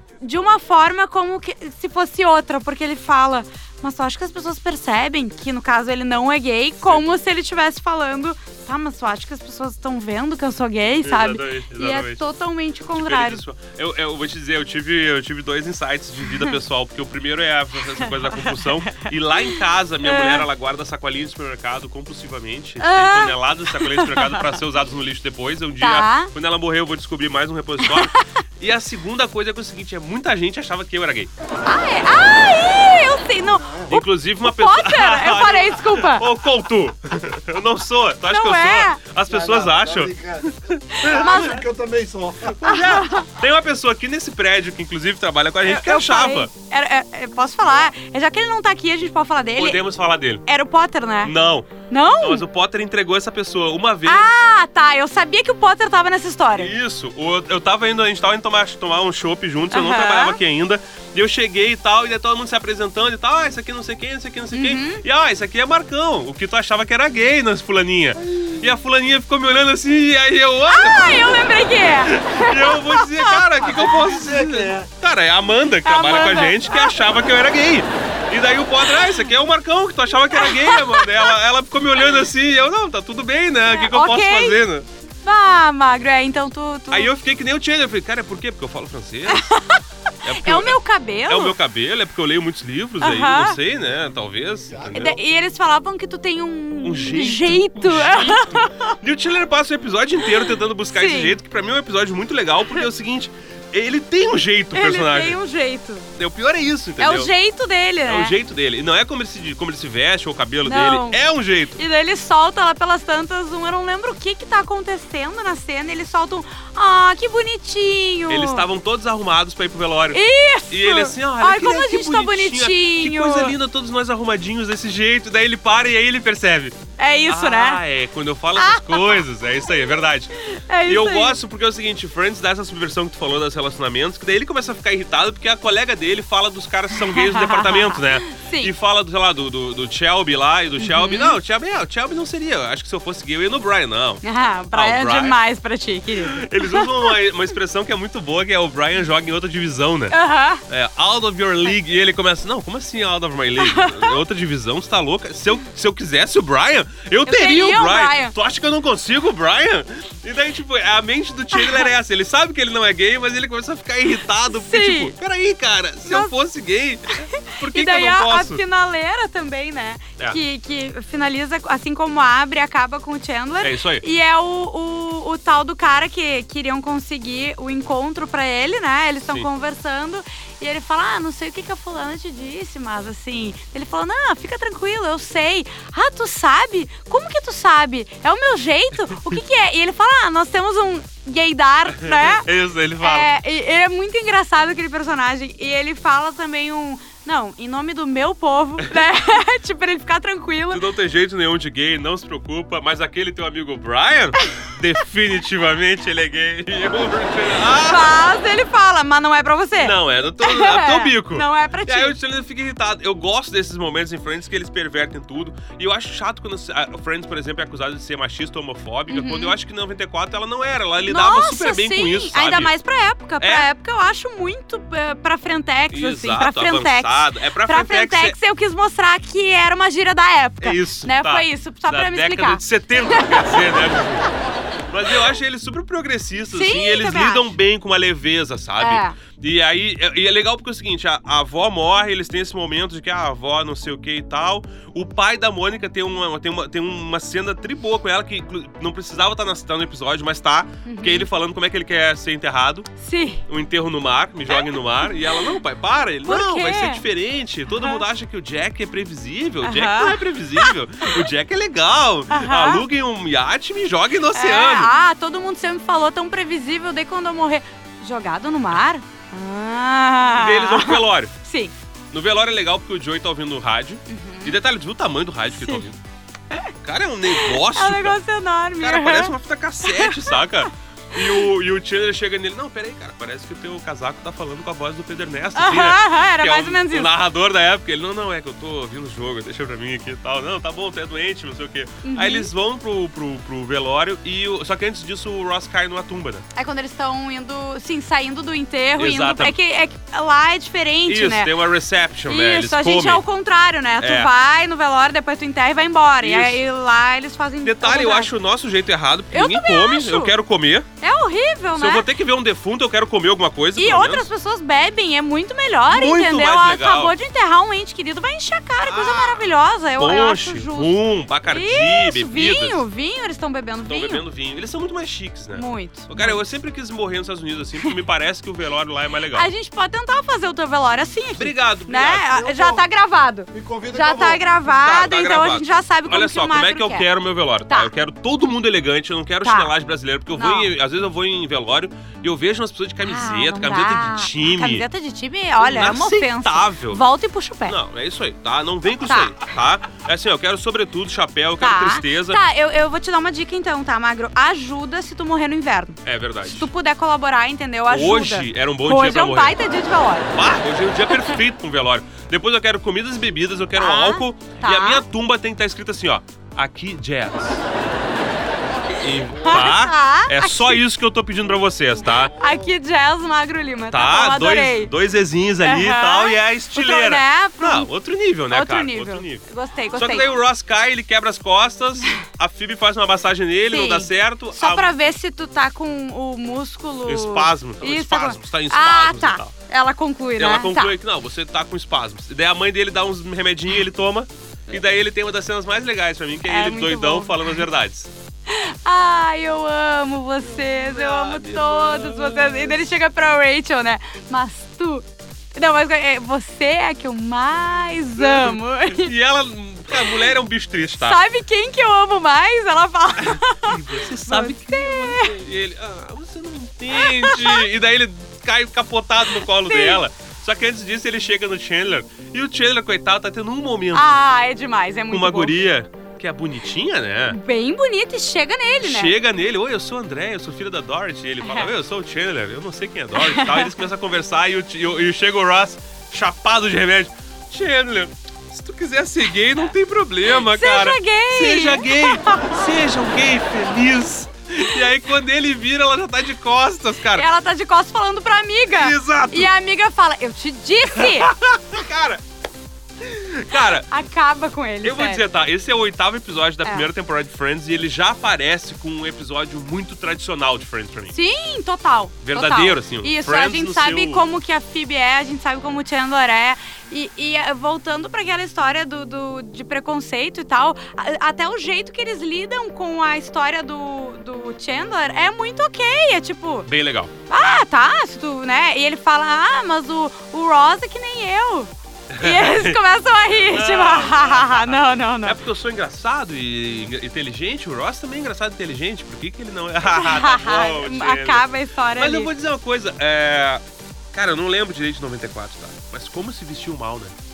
de uma forma como que se fosse outra, porque ele fala. Mas só acho que as pessoas percebem que, no caso, ele não é gay, como se ele estivesse falando. Tá, mas só acho que as pessoas estão vendo que eu sou gay, sabe? Exatamente, E é exatamente. totalmente o Experiência contrário. pessoal. Eu, eu vou te dizer, eu tive, eu tive dois insights de vida pessoal, porque o primeiro é a- essa coisa da compulsão. E lá em casa, minha mulher, ela guarda sacolinha de supermercado compulsivamente. É. Ah. Tem toneladas de sacolinha de supermercado pra ser usados no lixo depois. Um dia, Tá. quando ela morrer, eu vou descobrir mais um repositório. E a segunda coisa é que é o seguinte, é muita gente achava que eu era gay. Ah, é? Ah, é, eu sei. Não, Não, o Inclusive uma o pessoa. Potter, eu parei, desculpa. Ô, Couto! Eu não sou. Tu acha Não que eu é. sou? As Ah, pessoas acham. tá Mas- Acho É, que eu também sou. Tem uma pessoa aqui nesse prédio que, inclusive, trabalha com a gente que eu achava. parei. Era- é- é, posso falar? É, Já que ele não tá aqui, a gente pode falar dele. Podemos falar dele. Era o Potter, né? Não. Não? Hum, Não, mas o Potter entregou essa pessoa uma vez. Ah, tá. Eu sabia que o Potter tava nessa história. Isso, o- eu tava indo, a gente tava indo tomar, tomar um chopp juntos, eu não Aham. trabalhava aqui ainda. E eu cheguei e tal, e daí todo mundo se apresentando e tal, ah, isso aqui não sei quem, isso aqui não sei Uhum. quem. E ah, isso aqui é Marcão, o que tu achava que era gay nas fulaninha. E a fulaninha ficou me olhando assim, e aí eu, olha, Ah, eu lembrei que é. e eu vou dizer, cara, o que, que eu posso Dizer que dizer? é. Cara, é a Amanda que A trabalha com a Amanda. gente, que achava que eu era gay. E daí o Potter, ah, isso aqui é o Marcão, que tu achava que era gay, Amanda. Ela, ela ficou me olhando assim, e eu, não, tá tudo bem, né? O que, que eu posso Ok. fazer, né? Ah, magro, é. Então tu. tu- Aí eu fiquei que nem o Chandler. Eu falei, cara, é por quê? Porque eu falo francês? É, porque É eu- o meu cabelo? é o meu cabelo? É porque eu leio muitos livros aí? Aham. Não sei, né? Talvez. E entendeu? da- E eles falavam que tu tem um. Um jeito, jeito. E o Chandler passa o episódio inteiro tentando buscar esse Sim. jeito, que pra mim é um episódio muito legal, porque é o seguinte, ele tem um jeito, o Ele personagem. tem um jeito. É, O pior é isso, entendeu? É o jeito dele, É né? o jeito dele. E não é como ele se, como ele se veste ou o cabelo Não. dele. É um jeito. E daí ele solta lá pelas tantas um. Eu não lembro o que que tá acontecendo na cena. Eles soltam. Ah, que bonitinho. Eles estavam todos arrumados pra ir pro velório. Isso! E ele assim, olha, Ai, que- como a que gente tá Que bonitinho. coisa linda, todos nós arrumadinhos desse jeito. Daí ele para e aí ele percebe. É isso, ah, né? é. Quando eu falo essas coisas, é isso aí, é verdade. É isso. e eu aí. gosto porque é o seguinte, Friends dá essa subversão que tu falou dos relacionamentos, que daí ele começa a ficar irritado porque a colega dele fala dos caras que são gays do departamento, né? Sim. Uhum. E fala, do, sei lá, do, do, do Shelby lá e do Shelby. Não, o Shelby, é, o Shelby não seria. Acho que se eu fosse gay, eu ia no Brian, não. Ah, o Brian Ah, o é Brian. demais pra ti, querido. Eles usam uma, uma expressão que é muito boa, que é o Brian joga em outra divisão, né? Aham. É, out of your league. E ele começa, não, como assim out of my league? Outra divisão, você tá louca? Se eu, se eu quisesse o Brian, eu, teria, o Brian. Tu acha que eu não consigo o Brian? E daí, tipo, a mente do Chandler é essa. Ele sabe que ele não é gay, mas ele começa a ficar irritado. Porque, Sim. tipo, peraí, cara, se eu Nossa. fosse gay, por que, e daí que eu não a- a, posso? finaleira também, né? É. Que, que finaliza, assim como abre, acaba com o Chandler. É isso aí. E é o, o, o tal do cara que queriam conseguir o encontro pra ele, né? Eles estão Sim. conversando e ele fala: Ah, não sei o que, que a fulana te disse, mas assim. Ele falou: Não, fica tranquilo, eu sei. Ah, tu sabe? Como que tu sabe? É o meu jeito? O que, que é? E ele fala: Ah, nós temos um gaydar, né? É Isso, ele fala. É, e- ele é muito engraçado aquele personagem. E ele fala também um. Não, em nome do meu povo, né? tipo, pra ele ficar tranquilo. Tu não tem jeito nenhum de gay, não se preocupa, mas aquele teu amigo Brian, definitivamente ele é gay. E eu- Ah! Mas ele fala, mas não é pra você. Não, é do teu, é do teu bico. Não é pra E ti. aí o Chandler fica irritado. Eu gosto desses momentos em Friends que eles pervertem tudo. E eu acho chato quando a Friends, por exemplo, é acusada de ser machista ou homofóbica, quando eu acho que em 94 ela não era. Ela lidava Uhum. Nossa, super bem sim. com isso, sabe? Ainda mais pra época. Pra É. época eu acho muito é, pra frentex, assim. Pra Exato, frentex. avançado. É pra, Pra Frentex, frentex eu quis mostrar que era uma gíria da época. É isso. Né? tá. Foi isso, só da pra me década explicar. de 70, quer dizer, né? Juju? Mas eu acho eles super progressistas, Sim, assim, e eles também lidam acho. bem com uma leveza, sabe? E aí, e é legal porque é o seguinte, a, a avó morre, eles têm esse momento de que a avó não sei o que e tal. O pai da Mônica tem uma, tem uma, tem uma cena triboa com ela, que inclu- não precisava estar na, tá no episódio, mas tá. Uhum. Porque é ele falando como é que ele quer ser enterrado Sim. um enterro no mar, me joguem no mar. E ela, não, pai, para. Ele, Por não, quê? vai ser diferente. Todo Aham. mundo acha que o Jack é previsível. O Jack Aham. não é previsível. o Jack é legal. Aham. Aluguem um iate e me joguem no É, oceano. ah, todo mundo sempre falou tão previsível, daí quando eu morrer. Jogado no mar? Ah. E daí eles vão pro velório. Sim. No velório é legal porque o Joey tá ouvindo no rádio. Uhum. E detalhe, viu o tamanho do rádio que ele tá ouvindo? Cara, é um negócio. É cara. um negócio né? enorme. Cara, parece um uma fita cassete, saca? E o, e o Chandler chega nele, não, peraí, cara, parece que o teu casaco tá falando com a voz do Pedro Ernesto, assim, né? Aham, aham, era que é mais o- ou menos O isso. narrador da época, ele, não, não, é que eu tô ouvindo o jogo, deixa pra mim aqui e tal. Não, tá bom, tu é doente, não sei o quê. Uhum. Aí eles vão pro, pro, pro velório e. o- só que antes disso o Ross cai numa tumba, né? É quando eles estão indo, sim, saindo do enterro e indo. Exatamente. É que, é que lá é diferente, Isso, né? tem uma reception, né? Eles Isso, a gente comem. é o contrário, né? É. Tu vai no velório, depois tu enterra e vai embora. E Isso. aí lá eles fazem. Detalhe, eu tudo, né? acho o nosso jeito errado, porque Eu ninguém também come, acho. eu quero comer. É horrível, Se né? eu vou ter que ver um defunto, eu quero comer alguma coisa. E pelo menos. outras pessoas bebem, é muito melhor, Muito entendeu? mais Ah, legal. Acabou de enterrar um ente querido, vai encher a cara, coisa Ah, maravilhosa. Eu, eu acho Ponche, justo. rum, bacardi, Isso, bebidas. vinho, vinho, eles estão bebendo Estão vinho. bebendo vinho. Eles são muito mais chiques, né? Muito. Cara, eu sempre quis morrer nos Estados Unidos assim, porque me parece que o velório lá é mais legal. A gente pode tentar fazer o teu velório assim aqui. Obrigado, obrigado. né? assim, Eu Já vou. tá gravado. Me convida Já que eu tá vou. gravado, Tá, tá então gravado. a gente já sabe como Olha que só, o como é magro que eu quer. quero meu velório, tá? Tá. Eu quero todo mundo elegante, eu não quero Tá. chinelagem brasileira, porque eu vou Não. em, às vezes eu vou em velório e eu vejo umas pessoas de Ah, camiseta, não camiseta dá. de time. Camiseta de time, olha, é uma ofensa. inaceitável. Volta e puxa o pé. Não, é isso aí, tá? Não vem com Tá. isso aí, tá? É assim, eu quero sobretudo chapéu, eu quero Tá. tristeza. Tá, eu, eu vou te dar uma dica então, tá, Magro? Ajuda se tu morrer no inverno. É Se verdade. tu puder colaborar, entendeu? Ajuda. Hoje era um bom dia Hoje pra é um morrer. baita dia de velório. Bah, hoje é um dia perfeito pra um velório. Depois eu quero comidas e bebidas, eu quero Tá, álcool. tá. E a minha tumba tem que estar escrita assim, ó. Aqui, jazz. E, tá? Tá. É só isso que eu tô pedindo pra vocês, tá? Aqui, Jazz Magro Lima, tá, bom? Tá? Adorei. Dois, dois Ezinhos ali e Aham. tal, e é a Outro, estileira. né? Pro- Não, outro nível, né, outro cara? nível. Outro nível. Gostei, Só gostei. que daí o Ross cai, ele quebra as costas, a Phoebe faz uma massagem nele, não Sim. dá certo. Só a- pra ver se tu tá com o músculo... Espasmo. Não, Isso, espasmos, agora. tá em espasmos e Ah, tá. tal. Ela conclui, né? Ela conclui Tá. que não, você tá com espasmos. E daí a mãe dele dá uns remedinhos, ele toma. E daí ele tem uma das cenas mais legais pra mim, que é, É ele muito doidão bom. falando as verdades. Ai, eu amo vocês, eu amo todos vocês. E daí ele chega pra Rachel, né? Mas tu... Não, mas é, você é a que eu mais amo. E ela. A mulher é um bicho triste, tá? Sabe quem que eu amo mais? Ela fala. Você sabe é. que. E ele. Ah, você não entende. e daí ele cai capotado no colo dela. Só que antes disso ele chega no Chandler. E o Chandler, coitado, tá tendo um momento Ah, é demais, é com muito uma bom. guria que é bonitinha, né? Bem bonita e chega nele, né? Chega nele, oi, eu sou o André, eu sou filho da Dorothy. Ele fala, oi, eu sou o Chandler, eu não sei quem é Dorothy e tal. Eles começam a conversar e, o, e, o- e chega o Ross chapado de remédio. Chandler, se tu quiser ser gay, não tem problema, Seja cara. gay." Seja gay! Seja um gay feliz! E aí, quando ele vira, ela já tá de costas, E cara. Ela tá de costas falando pra amiga. Exato! É. E a amiga fala, eu te disse! Cara! Cara, Acaba com ele. Eu vou sério. dizer, tá, esse é o oitavo episódio da É. primeira temporada de Friends e ele já aparece com um episódio muito tradicional de Friends pra mim. Sim, total. Verdadeiro, assim, total. o Isso, Friends a gente no sabe seu- como que a Phoebe é, a gente sabe como o Chandler é. E, e, eh, voltando pra aquela história do, do- de preconceito e tal, a- até o jeito que eles lidam com a história do, do Chandler é muito ok. É tipo, Bem legal. ah, tá, se tu, né? E ele fala, ah, mas o, o Ross é que nem eu. E eles começam a rir, tipo, ah, não, não, não. É porque eu sou engraçado e engra- inteligente. O Ross também é engraçado e inteligente. Por que, que ele não é? Tá bom, Chandler. Acaba a história Mas ali. eu vou dizer uma coisa. É... Cara, eu não lembro direito de 94, tá? Mas como se vestiu mal, né?